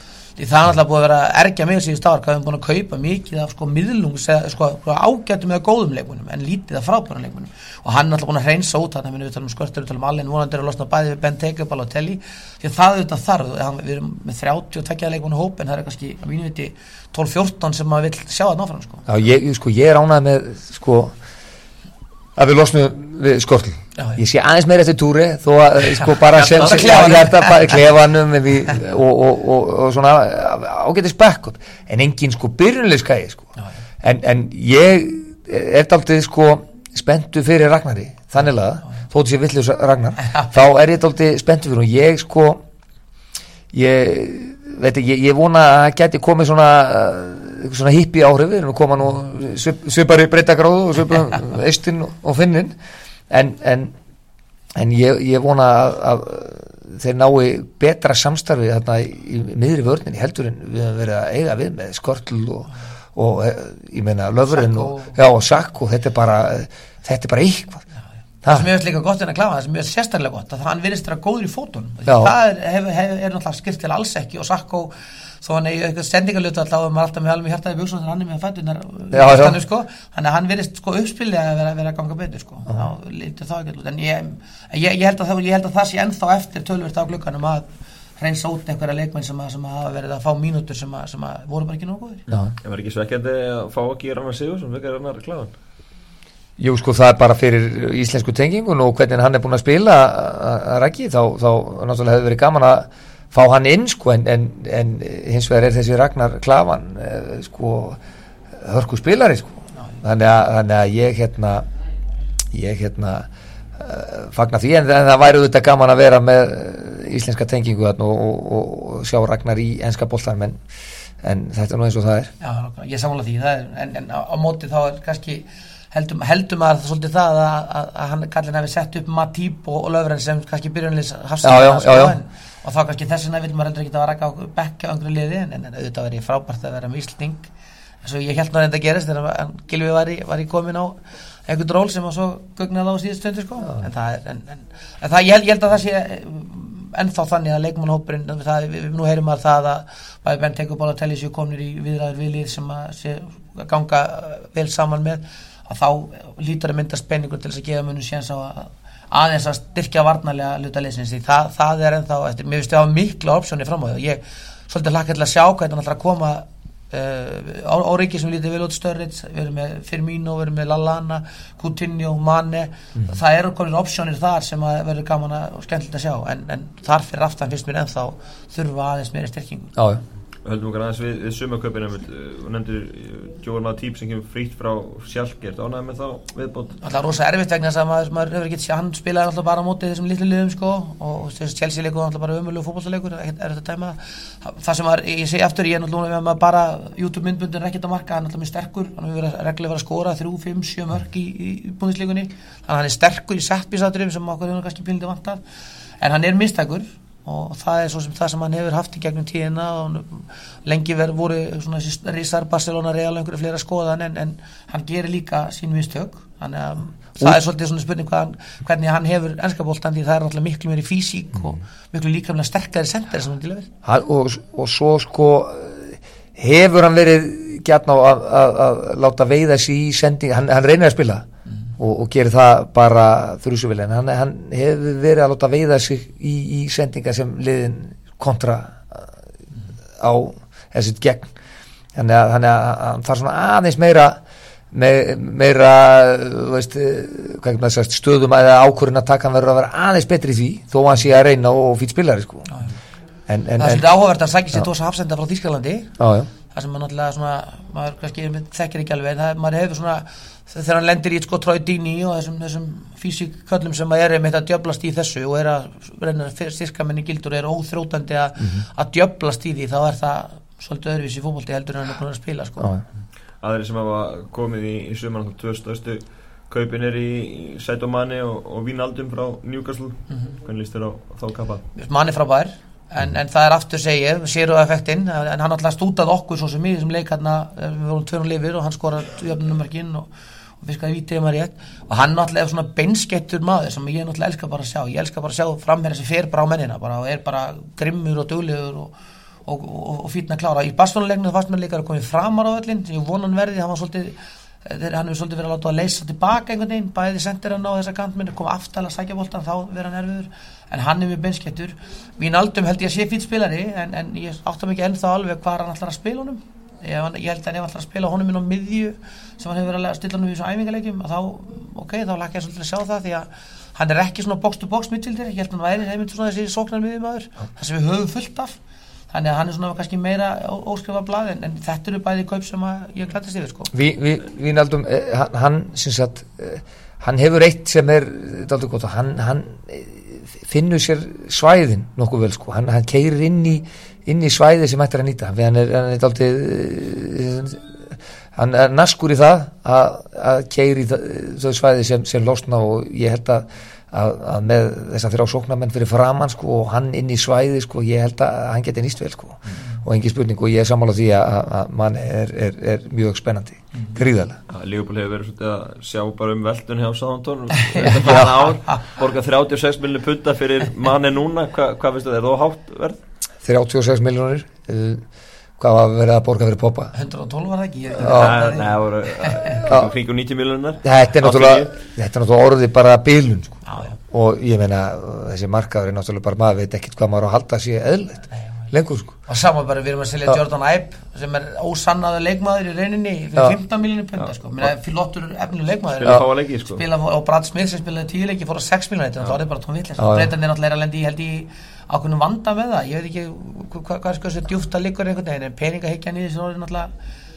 því það er alltaf búið að vera ergja mig síðust ár, hvað við erum búin að kaupa mikið af sko miðlungs, sko, ágættum eða góðum leikmunum, en lítið af frábæra leikmunum og hann er alltaf búin að hreinsa út þannig að við talum um skörtur, við talum um allen, vonandi er að losna bæði við Ben Tegebal og Telly, því að það auðvitað þarf, hann- við erum með 32 leikmunum hóp, en það er kannski, að mínu viti 12-14 sem maður vill sjá það náfram sko. Já, ég, sko, ég við skortl ég sé aðeins meira eftir túri þó að sko, bara sem, klefanum. og, og, og, og svona ágætis backup en engin sko byrjunlega skæði sko. En, en ég er daldið sko spenntu fyrir Ragnari þannig laga, þótt sé villus Ragnar þá er ég daldið spenntu fyrir og ég sko ég veit ekki, ég, ég vona að það geti komið svona uh, svona hippi áhrif. Við erum að koma nú svip, svipari breytagráðu og svipum eistin og, og finnin en, en, en ég, ég vona að, að þeir nái betra samstarfi þarna í, miðri vörninni heldur en við höfum verið að eiga við með skortl og, og eh, ég meina löfurinn og, og sakk og þetta er bara þetta er bara eitthvað. Það sem ég veist líka gott en að klafa, það sem ég veist sérstaklega gott að hann virðist vera góður í fótunum. Já. það er, hef, hef, er náttúrulega skilt til alls ekki og Sakko þó hann er eitthvað sendingalötu alltaf og maður alltaf með alveg með hjartaði bjöksun þannig hann er með fætunar þannig, sko, að hann virðist sko uppspilið að vera, vera að ganga betur sko. þá lítið það ekki út en ég, ég, ég, held að það, ég held að það sé ennþá eftir tölvert á glukkanum að reynsa út einhverja leikmenn sem, að, sem að hafa verið að fá mínútur sem, að, sem að voru bara ekki já. En var ekki svekkjandi að fá ekki Rannar Sigur sem vekkar Rannar kláðan? Jú, sko, það er bara fyrir íslensku tengingun og hvernig hann er búin að spila að að Raggi, þá, þá náttúrulega hefur verið gaman að fá hann inn, sko, en, en, en hins vegar er þessi Ragnar Klavan, eh, sko, hörku spilari, sko. Þannig að, þannig að ég, hérna, ég, hérna, uh, fagna því, en, en það væri auðvitað gaman að vera með eh, íslenska tengingu og, og, og, og sjá Ragnar í enska boltan, en, en þetta er nú eins og það er. Já, ég sammála því er, en, en á, á móti þá er kannski heldum, heldum að það svolítið það að, að, að hann kallin hefði sett upp Matýp og, Löfren sem kannski byrjunleis Já, já, já, já. En, og þá kannski þess vegna vil maður heldur ekki að rækka á bekka á einhverju liði en, en, en auðvitað verið frábært að vera með Ísling eins og ég held náður þetta að gerist þegar Gylfi var í, var í komin á einhvern ról sem var svo gugnaði á síðust stundu sko. en það er en, en, en það, ég, held, ég held að það sé eh, ennþá þannig að leikmannhópurinn það, við, við nú heyrum maður það að bæði Ben tekur bóla að telja sér komnir í viðræður viðlið sem að sé, að ganga eh, vel saman með að þá lítur að mynda spenningur til þess að gefa munum séns á að aðeins að styrkja varnarlega luta leysins því það, það er ennþá, eftir, mér finnst við hafa mikla opsjónir fram á því og ég svolítið hlakka til að sjá hvernig hann ætlar að koma uh, á, á ríki sem lítið vel út störrið við erum með Firmino, við erum með Lallana Coutinho, Mane. Það eru komin opsjónir þar sem að verður gaman að, og skemmtilegt að sjá en, en þar fyrir aftan finnst mér ennþá þurfa aðeins meiri styrkingu. Já, já. Höldum okkar aðeins við, við sumaköpina og nefndir Jóður maður típ sem kemur frítt frá sjálfgert ánæði með þá viðbót? Alltaf rosa erfitt vegna þess að maður, maður hefur ekki hann spilaði alltaf bara á móti þessum litlu liðum sko og þessi Chelsea leikur alltaf bara umölu fótballleikur er þetta dæma það. Sem maður, ég segi aftur ég er náttúrulega bara YouTube myndbundin er ekkert að marka hann er alltaf mjög sterkur hann hefur reglulega verið að skora 3, 5, 7 mörg í, í, í búndisleikunni þannig að hann er sterkur í setbísaturum sem okkur hefur kannski pildið vantað. En hann er minnstækur og það er svo sem það sem hann hefur haft í gegnum tíðina og lengi verið voru svona þessi risar Barcelona Real einhverju fleira skoðan en, en hann gerir líka sín mistök. Þannig að það er svolítið svona spurning hvað, hann- hvernig hann hefur ennskapoltan því það er alltaf miklu meiri físík og miklu líkamlega sterkari sendir sem hann til að vera. Og, og svo sko hefur hann verið gætna á að, að, að láta veiða sér í sending, hann, hann reynir að spila og, og gerir það bara þrjusuvili en hann, hann hefur verið að láta veiða sér í, í sendinga sem liðin kontra uh, á þessi gegn. Þannig að, þannig að hann þarf svona aðeins meira me, meira þú veist, eh, sagt stöðum eða ákvörðin að taka hann verður að vera aðeins betri því þó að hann sé að reyna og fýtt spilari sko. en, en, það er svolítið áhugavert að sækja sér tósa hafsenda frá Þýskalandi. Já, já, það sem maður náttúrulega svona maður kannski þekkir ekki alveg en það, maður hefur svona þegar hann lendir í sko Troy Dini og þessum, þessum físíkköllum sem að er einmitt að djöblast í þessu og er að reyna að styrka menni gildur og er óþrótandi að, að djöblast í því þá er það svolítið öðruvísi fótbolti heldur en hann er búin að spila sko. aðri sem hafa komið í, í sumar þá tvö stöðstu kaupin er í, Sætómanni og, og Vínaldum frá Newcastle. Hvernig líst þér á þá kappa? manni frábær en, en það er aftur segið, séru effektinn en hann alltaf stútað okkur svo sem í þessum leik hérna, við vorum tvörnum lifir og hann skorar jöfnumörkin og, og fiskaði vítið maður rétt. Og hann náttúrulega er svona beinskettur maður sem ég náttúrulega elska bara að sjá. Ég elska bara að sjá framherja sem fer bara á mennina bara, og er bara grimmur og duglegur og, og, og, og fýtna klára. Í Barcelona-leiknum það fannst mér líka að komið framar á öllin ég vonan verði, hann var svolítið þeir, hann hefur svolítið verið að láta að leysa tilbaka einhvern veginn, bæði sendir hann á þessa kantminn koma aftæla að sækja boltan, þá vera hann erfiður. En hann er mjög beinskettur mín aldum held ég að sé fýtt spilari en, en ég áttam ekki ennþá alveg hvað hann ætlar að spila honum. Ég, ég held að hann ætlar að spila honum inn á miðju sem hann hefur verið að stilla honum í þessu æfingarleikjum þá, ok, þá lakka ég svolítið að sjá það því að hann er ekki svona box to box mittildir, ég held að hann væri heimilt svona þessi sóknar miðjumæður, það sem við höfum fullt af þannig að hann er svona kannski meira óskrifa blað en, en þetta eru bæði kaup sem ég glætist yfir sko. Vi, vi, Vínaldum, eh, hann, hann, sagt, eh, hann hefur eitt sem er gott hann, hann eh, finnur sér svæðin nokkuð vel sko, hann, hann keirir inn í, inn í svæði sem ættir að nýta hann er, er daldur eh, hann er naskur í það að, að keiri þau svæði sem, sem losna og ég held að að, að með þess að þrjá sóknarmenn fyrir framann sko, og hann inn í svæði sko, ég held að hann geti nýst vel sko. mm. og engi spurning og ég er sammála því að, að mann er, er, er mjög spennandi mm. gríðarlega Lífból hefur verið svona að sjá bara um veldun hjá Sáðantón borga 36 miljonir punta fyrir manni núna, Hva, hvað finnst það, er það hátt verð? 36 miljonir uh, hvað var verið að borga fyrir poppa? 112 var það ekki? Það voru kring 90 miljonar Þetta er náttúrulega orðið bara bílun sko. og ég meina þessi markaður er náttúrulega bara maður veit ekkert hvað maður á að halda sér eðlert lengur sko. Og saman bara við erum að selja Jordan Ibe sem er ósannaða leikmaður í reyninni fyrir 15 miljonir punta sko. Er flottur efnileg leikmaður sko. spila og Brad Smith sem spilaði 10 leiki fór á 6 miljonir þetta er bara tón vill breytan er náttúrulega að lendi held í ákveðnum vanda með það. Ég veit ekki er þessu djúft að líkur einhvern veginn en peningahyggjan í þessu orði náttúrulega